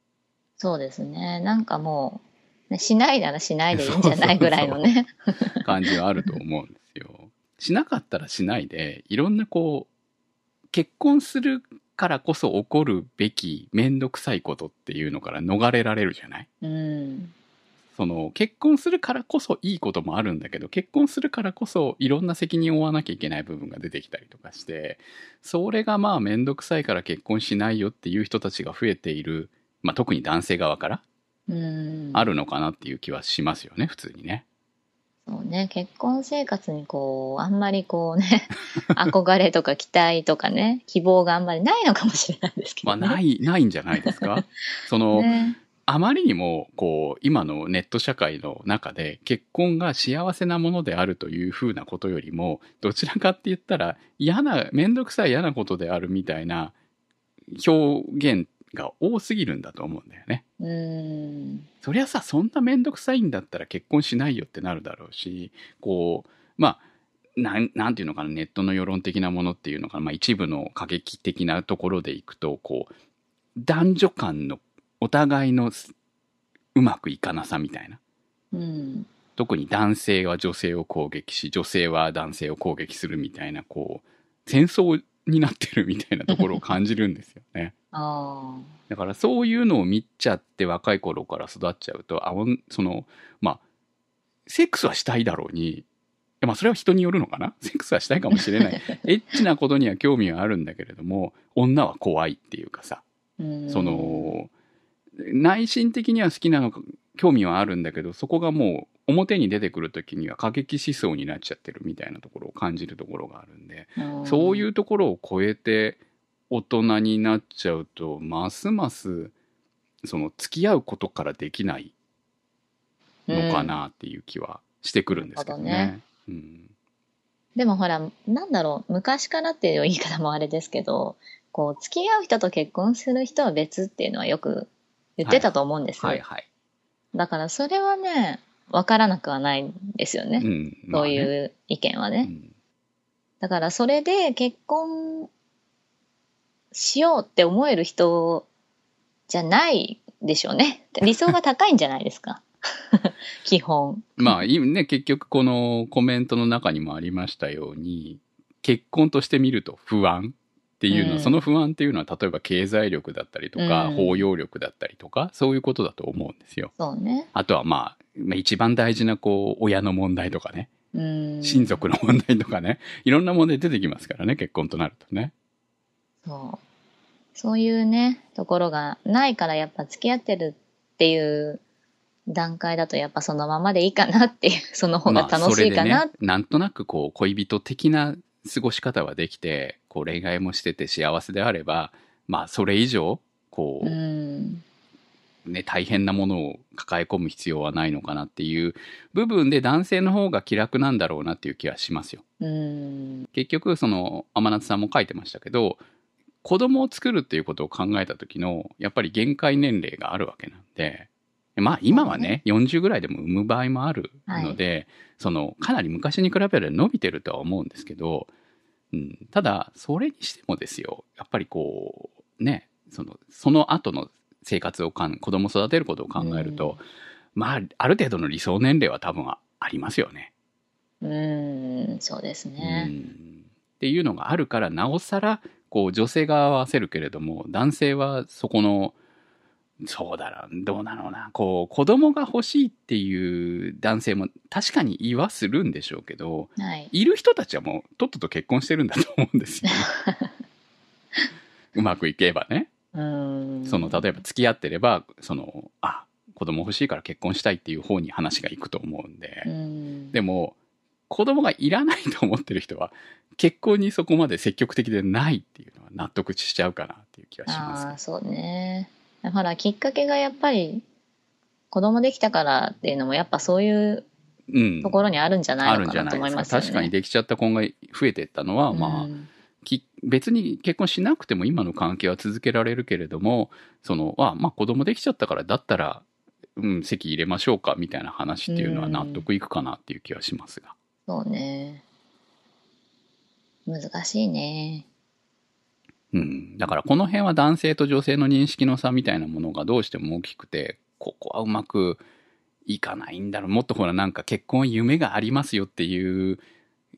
そうですね。なんかもう、ねしないならしないでいいんじゃないぐらいのね。感じはあると思うんですよ。しなかったらしないで、いろんなこう、結婚するからこそ起こるべきめんどくさいことっていうのから逃れられるじゃない うん。その、結婚するからこそいいこともあるんだけど、結婚するからこそいろんな責任を負わなきゃいけない部分が出てきたりとかして、それがまあめんどくさいから結婚しないよっていう人たちが増えている、まあ特に男性側からうん。あるのかなっていう気はしますよね、普通にね。そうね。結婚生活にこう、あんまりこうね、 憧れとか期待とかね、希望があんまりないのかもしれないですけまどあね。ない、ないんじゃないですかそ の、ね。あまりにも、こう、今のネット社会の中で、結婚が幸せなものであるというふうなことよりも、どちらかって言ったら、嫌な、めんどくさい嫌なことであるみたいな表現が多すぎるんだと思うんだよね。うん。そりゃさ、そんなめんどくさいんだったら結婚しないよってなるだろうし、こう、まあ、なん、なんていうのかな、ネットの世論的なものっていうのかな、まあ一部の過激的なところでいくと、こう、男女間のお互いのすうまくいかなさみたいな。うん。特に男性は女性を攻撃し、女性は男性を攻撃するみたいな、こう、戦争になってるみたいなところを感じるんですよね。ああ。だからそういうのを見ちゃって若い頃から育っちゃうと、あおんその、まあ、セックスはしたいだろうに、やまあそれは人によるのかな セックスはしたいかもしれないエッチなことには興味はあるんだけれども女は怖いっていうかさうんそ、の内心的には好きなのか興味はあるんだけどそこがもう表に出てくる時には過激思想になっちゃってるみたいなところを感じるところがあるんでそういううところを超えて大人になっちゃうとますますその付き合うことからできないのかなっていう気はしてくるんですけどなるほね。うんでもほら、なんだろう、昔からっていう言い方もあれですけど、こう、付き合う人と結婚する人は別っていうのはよく言ってたと思うんですよ。はいはい。だからそれはね、わからなくはないんですよね。んそういまう意見はあね。ねうんだからそれで結婚しようって思える人じゃないでしょうね。理想が高いんじゃないですか。 基本。まあいいね結局このコメントの中にもありましたように結婚として見ると不安っていうのうは、んその不安っていうのは例えば経済力だったりとか、うん包容力だったりとかそういうことだと思うんですよ。そうね。あとはまあまあ一番大事なこう親の問題とかねうん。親族の問題とかね、いろんな問題出てきますからね、結婚となるとね。そう。そういうね、ところがないからやっぱ付き合ってるっていう段階だとやっぱそのままでいいかなっていう、 その方が楽しいかな。それでね、なんとなくこう、恋人的な過ごし方はできて、こう、恋愛もしてて幸せであれば、まあ、それ以上、こうう、ん。ね、大変なものを抱え込む必要はないのかなっていう部分で男性の方が気楽なんだろうなっていう気はしますよ。うん。結局、その、天夏さんも書いてましたけど、子供を作るっていうことを考えた時の、やっぱり限界年齢があるわけなんで、まあ今はね、40ぐらいでも産む場合もあるので、その、かなり昔に比べれば伸びてるとは思うんですけど、うん、ただ、それにしてもですよ、やっぱりこう、ね、その、その後の生活をかん、子供育てることを考えると、まあ、ある程度の理想年齢は多分ありますよね。うん、そうですうね。んっていうのがあるからなおさらこう女性側は焦るけれども男性はそこのそうだなどうなのなこう子供が欲しいっていう男性も確かに言わするんでしょうけどはい。いる人たちはもうとっとと結婚してるんだと思うんで すよ、ね。うまくいけばね。うん。その例えば付き合ってればそのあ子供欲しいから結婚したいっていう方に話がいくと思うんで。うんでも、子供がいらないと思ってる人は、結婚にそこまで積極的でないっていうのは納得しちゃうかなっていう気はしますああね。ーそうねほらきっかけがやっぱり子供できたからっていうのもやっぱそういううん。ところにあるんじゃなあいるのかんじゃななとい思いでますすか。よね。確かにできちゃった婚が増えていったのは、まあ、うんき別に結婚しなくても今の関係は続けられるけれども、その、あ、まあ子供できちゃったから、だったら、うん、席入れましょうかみたいな話っていうのは納得いくかなっていう気はしますが。そうね難しいね。うん、だからこの辺は男性と女性の認識の差みたいなものがどうしても大きくてここはうまくいかないんだろうもっとほらなんか結婚は夢がありますよっていう